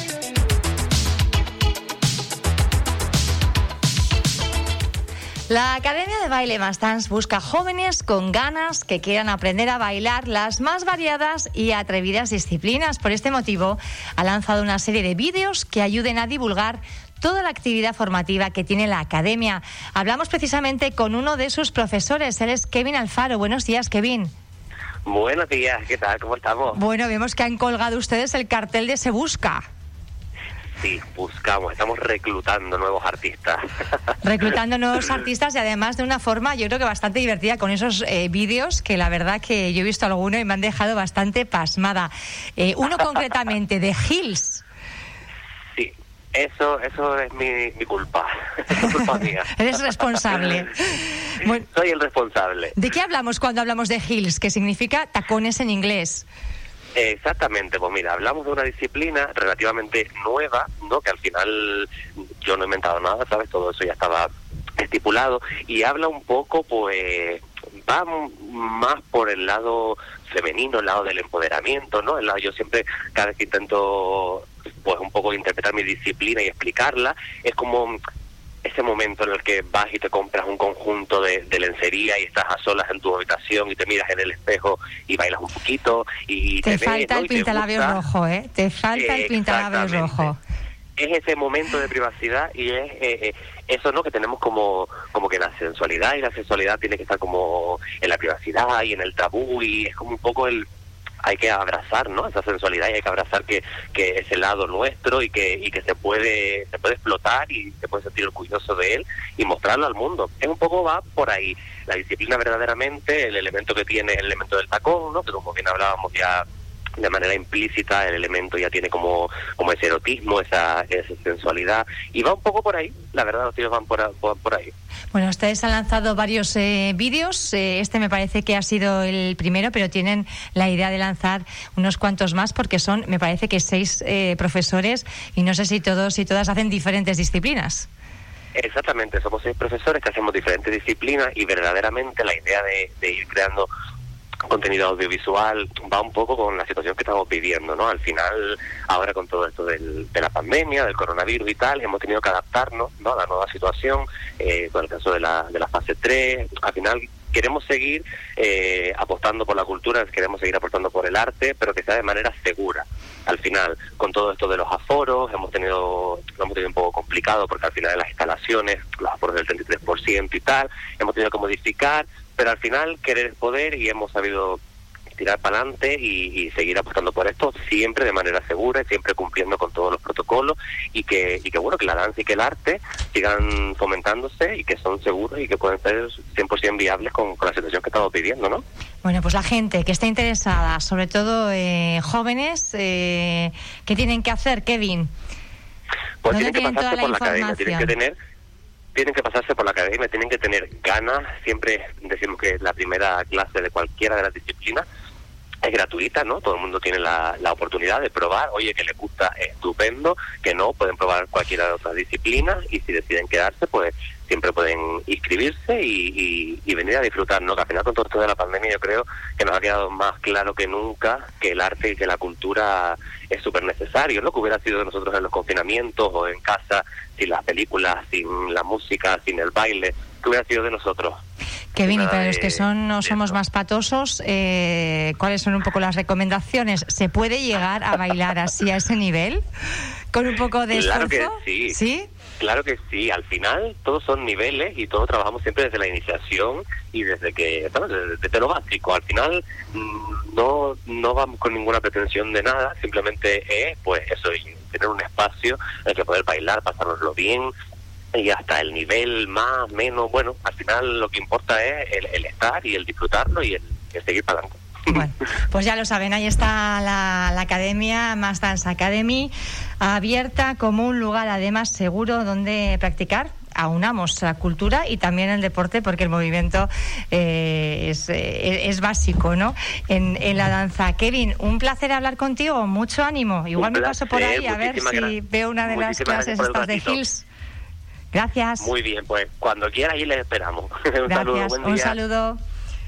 La Academia de Baile Más Dance busca jóvenes con ganas que quieran aprender a bailar las más variadas y atrevidas disciplinas. Por este motivo, ha lanzado una serie de vídeos que ayuden a divulgar toda la actividad formativa que tiene la Academia. Hablamos precisamente con uno de sus profesores, él es Kevin Alfaro. Buenos días, Kevin. Buenos días, ¿qué tal? ¿Cómo estamos? Bueno, vemos que han colgado ustedes el cartel de Se Busca. Sí, buscamos, estamos reclutando nuevos artistas. Reclutando nuevos artistas y además de una forma yo creo que bastante divertida con esos eh, vídeos que la verdad que yo he visto alguno y me han dejado bastante pasmada. Eh, uno concretamente de Hills. Sí, eso, eso es mi, mi culpa. Es culpa mía. Eres responsable. Bueno, Soy el responsable. ¿De qué hablamos cuando hablamos de Hills? Que significa tacones en inglés. Exactamente, pues mira, hablamos de una disciplina relativamente nueva, ¿no? Que al final yo no he inventado nada, ¿sabes? Todo eso ya estaba estipulado y habla un poco, pues, va más por el lado femenino, el lado del empoderamiento, ¿no? El lado, yo siempre, cada vez que intento, pues, un poco interpretar mi disciplina y explicarla, es como ese momento en el que vas y te compras un conjunto de, de lencería y estás a solas en tu habitación y te miras en el espejo y bailas un poquito y Te te, ves, falta ¿no? el gusta. rojo, ¿eh? Te falta el Exactamente. rojo. Es ese momento de privacidad y es eh, eh, eso no que tenemos como como que la sensualidad y la sexualidad tiene que estar como en la privacidad y en el tabú y es como un poco el hay que abrazar no esa sensualidad y hay que abrazar que, que es el lado nuestro y que y que se puede se puede explotar y se puede sentir orgulloso de él y mostrarlo al mundo. Es un poco va por ahí. La disciplina verdaderamente el elemento que tiene el elemento del tacón no que como bien hablábamos ya de manera implícita el elemento ya tiene como como ese erotismo esa, esa sensualidad y va un poco por ahí la verdad los tíos van por, ahí Bueno, ustedes han lanzado varios eh, vídeos. eh, este me parece que ha sido el primero, pero tienen la idea de lanzar unos cuantos más porque son, me parece que seis eh, profesores y no sé si todos y todas hacen diferentes disciplinas. Exactamente, somos seis profesores que hacemos diferentes disciplinas y verdaderamente la idea de, de ir creando contenido audiovisual va un poco con la situación que estamos viviendo, ¿no? Al final, ahora con todo esto del- de la pandemia, del coronavirus y tal, hemos tenido que adaptarnos, ¿no? A la nueva situación, eh, con el caso de la, de la fase 3, al final queremos seguir eh, apostando por la cultura, queremos seguir apostando por el arte, pero que sea de manera segura. Al final, con todo esto de los aforos, hemos tenido, lo hemos tenido un poco complicado porque al final de las instalaciones, los aforos del 33% y tal, hemos tenido que modificar, pero al final querer es poder y hemos sabido tirar para adelante y, y seguir apostando por esto siempre de manera segura y siempre cumpliendo con todos los protocolos y que, y que bueno que la danza y que el arte sigan fomentándose y que son seguros y que pueden ser 100% viables con, con la situación que estamos viviendo, ¿no? Bueno, pues la gente que está interesada, sobre todo eh, jóvenes, eh, ¿qué tienen que hacer, Kevin? Pues ¿Dónde tienen que pasarse por la la academia, tienen que tener tienen que pasarse por la academia, tienen que tener ganas, siempre decimos que la primera clase de cualquiera de las disciplinas es gratuita, ¿no? Todo el mundo tiene la, la oportunidad de probar, oye, que les gusta, estupendo, que no, pueden probar cualquiera de otras disciplinas y si deciden quedarse, pues siempre pueden inscribirse y, y- y venir a disfrutar, ¿no? Que al final con todo esto de la pandemia yo creo que nos ha quedado más claro que nunca que el arte y que la cultura es súper necesario, ¿no? Que hubiera sido de nosotros en los confinamientos o en casa, sin las películas, sin la música, sin el baile, que hubiera sido de nosotros. Kevin, y para los que son no de somos más patosos, eh, ¿cuáles son un poco las recomendaciones? ¿Se puede llegar a bailar así a ese nivel? ¿Con un poco de Claro que esfuerzo? sí. ¿Sí? Claro que sí, al final todos son niveles y todos trabajamos siempre desde la iniciación y desde que, ¿sabes? Desde, lo básico. Al final mm, no, no vamos con ninguna pretensión de nada, simplemente es pues eso, tener un espacio en el que poder bailar, pasárnoslo bien y hasta el nivel más, menos, bueno, al final lo que importa es el, el estar y el disfrutarlo y el, seguir para adelante. Bueno, pues ya lo saben, ahí está la, academia, Más Dance Academy, abierta como un lugar además seguro donde practicar. Aunamos la cultura y también el deporte porque el movimiento eh, es, eh, es, básico ¿no? En, la danza. Kevin, un placer hablar contigo, mucho ánimo. Igual me paso por ahí a ver si veo una de las clases estas de Hills. Gracias. Muy bien, pues cuando quieras y les esperamos. un Gracias. saludo, buen día. Un saludo.